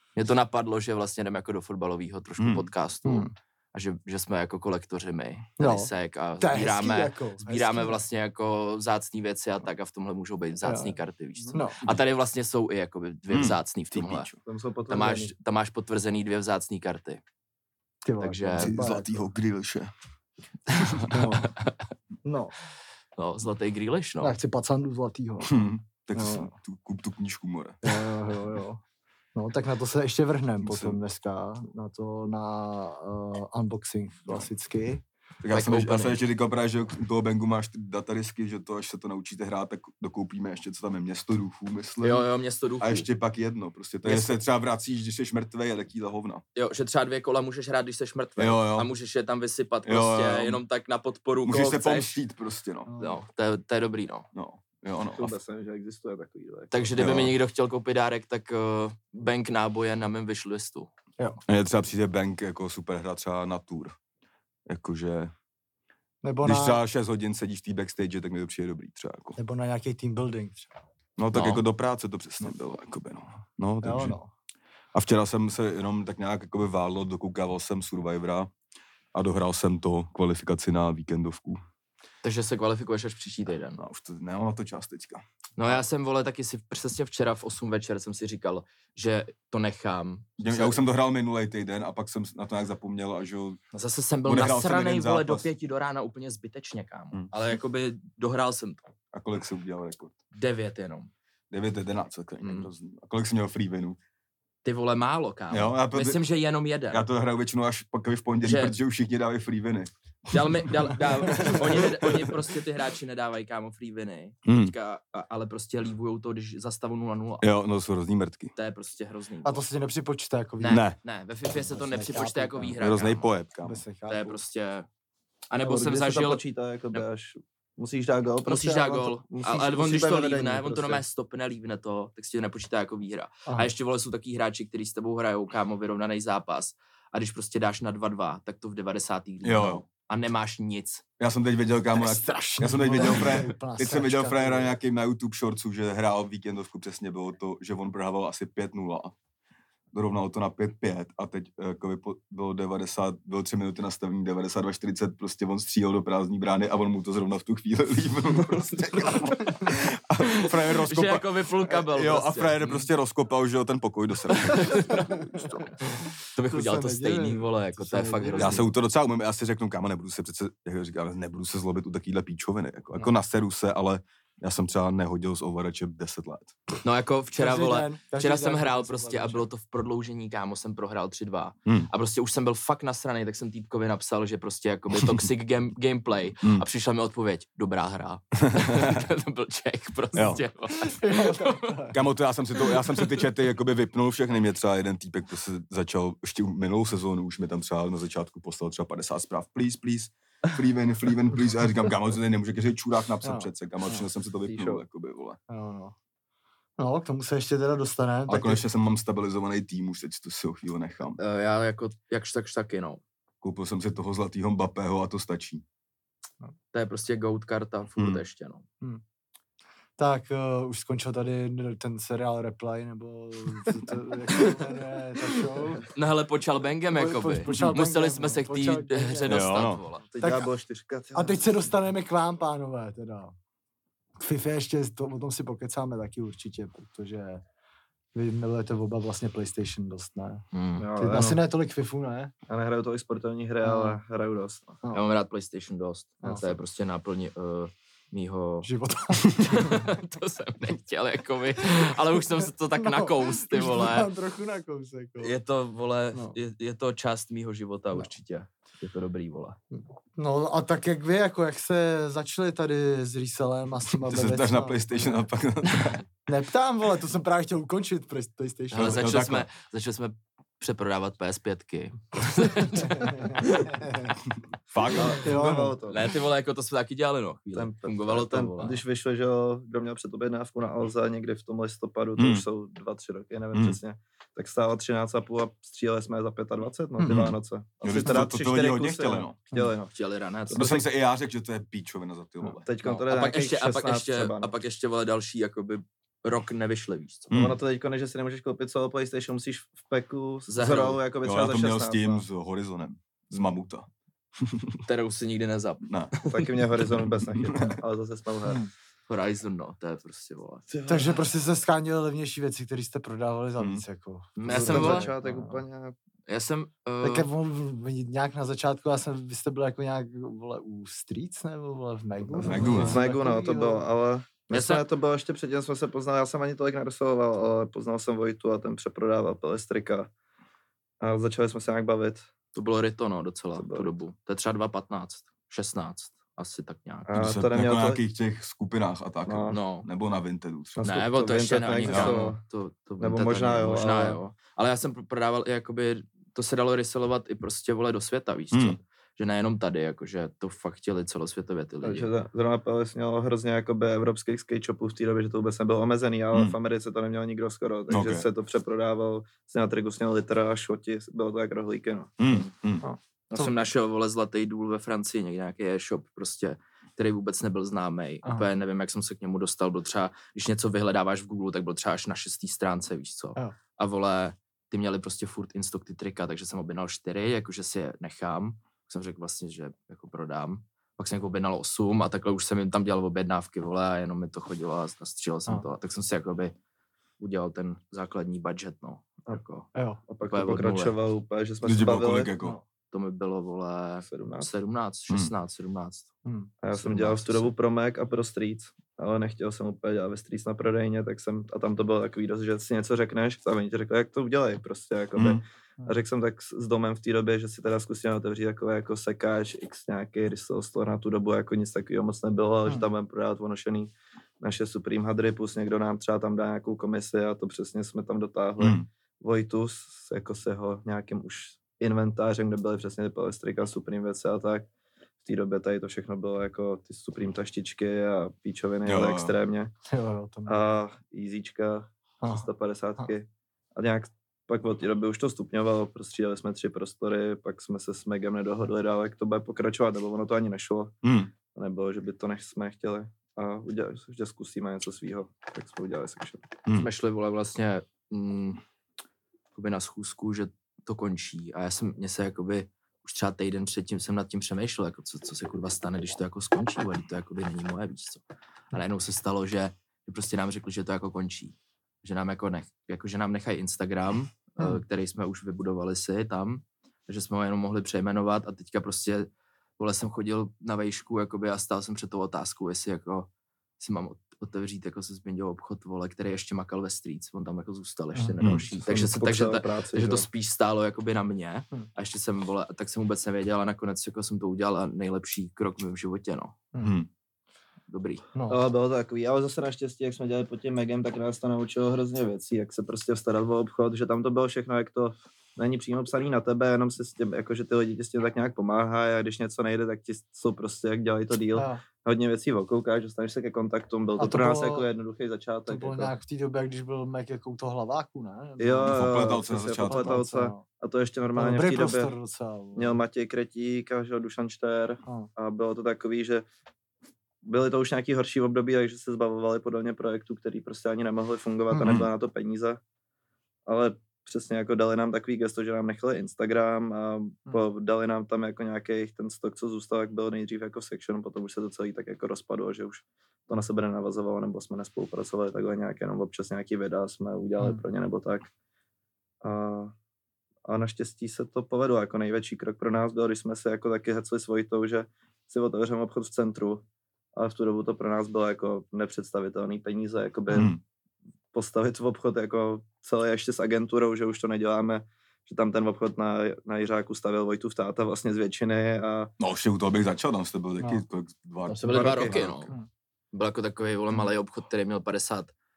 Mě to napadlo, že vlastně jdeme jako do fotbalového trošku Hmm. podcastu Hmm. A že, že jsme jako kolektoři my, Jo. Lisek a sbíráme, jako, sbíráme hezký. vlastně jako vzácné věci a tak a v tomhle můžou být vzácné Jo. karty, víš co. No, A tady vlastně jsou i jakoby dvě Hmm. vzácný v tomhle. Tam jsou Tam máš, tam máš potvrzený dvě vzácné karty. ty vole, Takže- zlatýho grillše. No. no, No, zlatý Grealish, no. já chci pacandu zlatýho. Hm, tak No. tu, kup tu knížku, more. Jo, jo, jo. No, tak na to se ještě vrhnem Musím. potom dneska, na to, na uh, unboxing klasicky. Tak já jsem, ještě, já jsem ještě říkal právě, že u toho Bengu máš ty datadisky, že to, až se to naučíte hrát, tak dokoupíme ještě, co tam je, město duchů, myslím. Jo, jo, město duchů. A ještě pak jedno, prostě to je, se třeba vracíš, když jsi mrtvej a takýhle hovna. Jo, že třeba dvě kola můžeš hrát, když jsi mrtvý. Jo, jo. A můžeš je tam vysypat Jo, prostě, jo. jenom tak na podporu, Můžeš koho se chceš. pomstít prostě, no. Jo, to je, to je dobrý, no. No, jo, no. A nevím, že existuje takový. Jako. Takže kdyby Jo. mi někdo chtěl koupit dárek, tak uh, bank náboje na mém wishlistu. Mně třeba přijde Bank jako super hra třeba na tour. Jakože, Nebo když na, třeba 6 hodin sedíš v té backstage, tak mi to přijde dobrý třeba. Jako. nebo na nějaký team building třeba. No tak No. jako do práce to přesně bylo, jakoby, no. No, takže. Jo, no. A včera jsem se jenom tak nějak jakoby válil, dokoukával jsem Survivora a dohrál jsem to kvalifikaci na víkendovku. Takže se kvalifikuješ až příští týden. No, už to, nemám na to čas teďka. No já jsem, vole, taky si přesně včera v 8 večer jsem si říkal, že to nechám. Já, já už jsem to hrál minulý týden a pak jsem na to nějak zapomněl a že No Zase jsem byl nasranej, vole, do pěti do rána úplně zbytečně, kámo. Hmm. Ale jakoby dohrál jsem to. a kolik jsem udělal rekord? Devět jenom. 9, 11, tak Mm. mm. A kolik jsi měl free winů? Ty vole, málo, kámo. Jo, já to- Myslím, že jenom jeden. Já to hraju většinou až pak v pondělí, Že- že... protože už všichni dávají free winy. Dal mi, dal, dal, oni, oni, prostě ty hráči nedávají, kámo, free winy. Hmm. Teďka, a, ale prostě lívujou to, když zastavu 0-0. Jo, no jsou hrozný mrtky. To je prostě hrozný. A to se ti nepřipočte jako ne, výhra. Ne. ne, ve FIFA se to nepřipočte jako výhra. Hrozný pojeb, kámo. To je prostě... A nebo jsem to zažil... počítá, jakoby ne- až musíš dát gol. prostě, Musíš dát ale on to- gol, musíš- ale on když to ve vedení lívne, on to prostě. normálně stopne, lívne to, tak si to nepočítá jako výhra. Aha. A ještě vole jsou takový hráči, kteří s tebou hrajou, kámo, vyrovnaný zápas. A když prostě dáš na 2-2, tak to v 90. Jo, líbnou. jo. A nemáš nic. Já jsem teď viděl, kámo, je jak, strašný, já jsem teď viděl úplná teď jsem viděl frajera ty vole. nějaký na YouTube shortsu, že hrál víkendovku, přesně bylo to, že on prohrával asi 5-0. Dorovnal to na 5-5 a teď jako vypo, bylo 90, bylo 3 minuty nastavení, 92-40, prostě on střílel do prázdní brány a on mu to zrovna v tu chvíli líbil. Prostě, a frajer Že rozkopal, jako vypnul kabel. jo, a prostě. frajer Hm. prostě rozkopal, že jo, ten pokoj do sebe. To bych To udělal to nedivím, stejný, vole, jako to to je fakt hrozný. Já se u to docela umím, já si řeknu, kámo, nebudu se přece, jak říkám, nebudu se zlobit u takovýhle píčoviny, jako, jako na seru se, ale já jsem třeba nehodil z ovladače 10 let. No jako včera, Každý vole, den, včera den jsem hrál prostě a bylo to v prodloužení, kámo, jsem prohrál 3-2. Hmm. A prostě už jsem byl fakt nasraný, tak jsem týpkovi napsal, že prostě jakoby toxic game, gameplay. Hmm. A přišla mi odpověď, dobrá hra. to byl Čech prostě. Kamo, to já jsem si to, já jsem si ty chaty jakoby vypnul všechny, mě třeba jeden týpek prostě začal, ještě minulou sezónu, už mi tam třeba na začátku poslal třeba 50 zpráv, please, please, free win, please, a já říkám, kamo, to tady nemůže každý čurák napsat Jo. přece, kamo, Jo. no. jsem si to vypnul, Píšou. jakoby, vole. Jo, no. No, k tomu se ještě teda dostane. Ale taky- konečně jsem mám stabilizovaný tým, už teď to si o chvíli nechám. Eh, Já jako, jakž takž taky, no. Koupil jsem si toho zlatýho Mbappého a to stačí. To je prostě goat karta furt Hmm. ještě, no. Tak uh, už skončil tady ten seriál Replay, nebo to, to, jak se jmenuje, ta show. No hele, počal bangem, Po- po- jakoby. počal Museli bangem, jsme no, se k té hře Jo, dostat, no. vole. Teď Tak bylo čtyřka. ty A teď se dostaneme k vám, pánové, teda. K FIFA ještě, to, o tom si pokecáme taky určitě, protože vy milujete oba vlastně PlayStation dost, ne? Hmm. Jo, Ty, jo, asi no. ne tolik FIFU, ne? Já nehraju to i sportovní hry, No. ale hraju dost. No. No, Já mám rád PlayStation dost. No. To je prostě náplň uh, mýho... života. to jsem nechtěl, jakoby. Ale už jsem se to tak No, nakous, ty to vole. mám trochu na kousek. jo. Je to, vole, No. je, je to část mýho života No. určitě. Je to dobrý, vole. No a tak jak vy, jako jak se začali tady s resellem a s těma Ty se ptáš na PlayStation a pak... Neptám, vole, to jsem právě chtěl ukončit Play- PlayStation. Ale jo, začali takhle. jsme, začali jsme přeprodávat PS5. Fakt, ale... Jo, Fungovalo no. to. Ne, ty vole, jako to jsme taky dělali, no. Chvíli. Ten, Fungovalo to, ten, vole. Když vyšlo, že jo, kdo měl předobjednávku na Alza někdy v tom listopadu, to Hmm. už jsou dva, tři roky, nevím Hmm. přesně, tak stálo 13,5 a stříleli jsme je za 25, no, ty Mhm. Vánoce. Jo, Asi to- teda to- to tři, lidi čtyři hodně kusy, chtěli, no. Chtěli, no. Chtěli ranec. To jsem se i já řekl, že to je píčovina za ty no. vole. Teď No, to je a, pak ještě, a, pak 16 ještě, třeba, a no. pak ještě, vole, další, jakoby, rok nevyšli, víš co. Hmm. Ono to teďko ne, že si nemůžeš koupit celou PlayStation, musíš v peku s hrou, jako by Jo, třeba já za to 16. měl s tím, no. s Horizonem, z Mamuta. Kterou si nikdy nezap. Ne. Taky mě Horizon vůbec nechytl, ale zase jsme her. Hmm. Horizon, no, to je prostě, vole. Takže prostě jste schánili levnější věci, které jste prodávali za Hmm. víc, jako. Já jsem, vole, začátek no. úplně, já jsem, Tak uh, jak on- nějak na začátku, já jsem, vy jste byli jako nějak, vole, u Streets, nebo vole, v Megu? V Megu, něco z Megu, no, to bylo, ale Já my jsem- jsme, to bylo ještě předtím, jsme se poznali, já jsem ani tolik nedosahoval, ale poznal jsem Vojtu a ten přeprodával Pelestrika. A začali jsme se nějak bavit. to bylo Rito, no, docela, To bylo tu dobu. To je třeba 2.15, 16, asi tak nějak. A to to nemělo jako to- nějakých těch skupinách a tak. No. No, Nebo na Vintedu třeba. Ne, to to, to ještě ani kámo, to, to Nebo Vinted možná jo, možná ale- jo. Ale já jsem pr- prodával i jakoby, to se dalo reselovat i prostě, vole, do světa, víš co? Že nejenom tady, jakože to fakt chtěli celosvětově ty lidi. Takže to- zrovna Peles měl hrozně jakoby evropských skate shopů v té době, že to vůbec nebylo omezený, ale Hmm. v Americe to neměl nikdo skoro, takže Ok. se to přeprodával. Se na trigu směl litera a šoti, bylo to jak rohlíky, no. Hmm, hmm. Já To- jsem našel, vole, zlatý důl ve Francii, někde nějaký e-shop prostě, který vůbec nebyl známý. Aha. Úplně nevím, jak jsem se k němu dostal. Byl třeba, když něco vyhledáváš v Google, tak byl třeba až na šestý stránce, víš co. Jo. A vole, ty měli prostě furt in stock ty trika, takže jsem objednal čtyři, jakože si je nechám. Jsem řekl vlastně, že jako prodám. Pak jsem jako objednal osm a takhle už jsem jim tam dělal objednávky, vole, a jenom mi to chodilo a střílel jsem Aha. to. A tak jsem si jakoby udělal ten základní budget, no. A- Jako, Jo. A pak to nule. pokračoval úplně, že jsme se bavili. kolik jako? no, to mi bylo, vole, 17. 17, Hmm. 16, 17. Hm. A já jsem 17 dělal v tu dobu pro Mac a pro Streets, ale nechtěl jsem úplně dělat ve Streets na prodejně, tak jsem, a tam to bylo takový dost, že si něco řekneš, a oni ti řekli, jak to udělej, prostě, jako Hmm. A řekl jsem tak s, domem v té době, že si teda zkusíme otevřít takové jako sekáč, x nějaký resale store na tu dobu, jako nic takového moc nebylo, ale že Hmm. tam budeme prodávat onošený naše Supreme hadry, plus někdo nám třeba tam dá nějakou komisi a to přesně jsme tam dotáhli. Hmm. Vojtu s, jako s jeho nějakým už inventářem, kde byly přesně ty Palestrika, Supreme věci a tak. V té době tady to všechno bylo jako ty Supreme taštičky a píčoviny, Jo, ale extrémně. Jo, jo. A Easyčka, Aha. 150. A nějak pak od té doby už to stupňovalo, prostřídali jsme tři prostory, pak jsme se s Megem nedohodli dál, jak to bude pokračovat, nebo ono to ani nešlo. Hmm. Nebylo, že by to nech jsme chtěli. A udělali, že zkusíme něco svýho, tak jsme udělali section. Hmm. jsme šli, vole, vlastně mm, jakoby na schůzku, že to končí a já jsem, mě se jakoby už třeba týden předtím jsem nad tím přemýšlel, jako co, co se kurva stane, když to jako skončí, ale to jakoby není moje, víš co. A najednou se stalo, že, že prostě nám řekli, že to jako končí. Že nám jako, nech, jako že nám nechají Instagram, Hmm. hmm. který jsme už vybudovali si tam, takže jsme ho jenom mohli přejmenovat a teďka prostě, vole, jsem chodil na vejšku jakoby a stál jsem před tou otázkou, jestli jako si mám ot- otevřít, jako se změnil obchod, vole, který ještě makal ve Streets, on tam jako zůstal ještě na Mhm. další, takže, se, takže, ta, práci, takže že to spíš stálo jakoby na mě Hmm. a ještě jsem, vole, tak jsem vůbec nevěděl a nakonec jako jsem to udělal a nejlepší krok v mém životě, no. Hmm. Dobrý. No. Ale bylo to takový, ale zase naštěstí, jak jsme dělali pod tím Megem, tak nás to naučilo hrozně věcí, jak se prostě starat o obchod, že tam to bylo všechno, jak to není přímo psaný na tebe, jenom se s tím, jako že ty lidi ti s tím tak nějak pomáhají a když něco nejde, tak ti jsou prostě, jak dělají to díl. A Hodně věcí okoukáš, dostaneš se ke kontaktům, byl to, to pro nás bylo- jako jednoduchý to začátek. bylo jako. nějak v té době, když byl Mac jako u toho hlaváku, ne? Jo, jo, na v začátku. Opletavce. no. A to ještě normálně v té době docela. vole. měl Matěj Kretík a jo, Dušan Štér No. a bylo to takový, že byly to už nějaký horší období, takže se zbavovali podobně projektů, který prostě ani nemohly fungovat a Mhm. nebyly na to peníze. Ale přesně jako dali nám takový gesto, že nám nechali Instagram a po, dali nám tam jako nějaký ten stok, co zůstal, jak byl nejdřív jako section, potom už se to celý tak jako rozpadlo, že už to na sebe nenavazovalo, nebo jsme nespolupracovali takhle nějak, jenom občas nějaký videa jsme udělali Hmm. pro ně nebo tak. A, a naštěstí se to povedlo, jako největší krok pro nás byl, když jsme se jako taky hecli svojitou, že si otevřeme obchod v centru, ale v tu dobu to pro nás bylo jako nepředstavitelný peníze, jakoby Hmm. postavit v obchod jako celé ještě s agenturou, že už to neděláme, že tam ten obchod na, na Jiřáku stavil Vojtův táta vlastně z většiny a No ještě u toho bych začal, tam jste byl taky No. kolik, dva, Tam se byly dva Dva roky, roky, no. no. Byl jako takový, vole, malý obchod, který měl 50.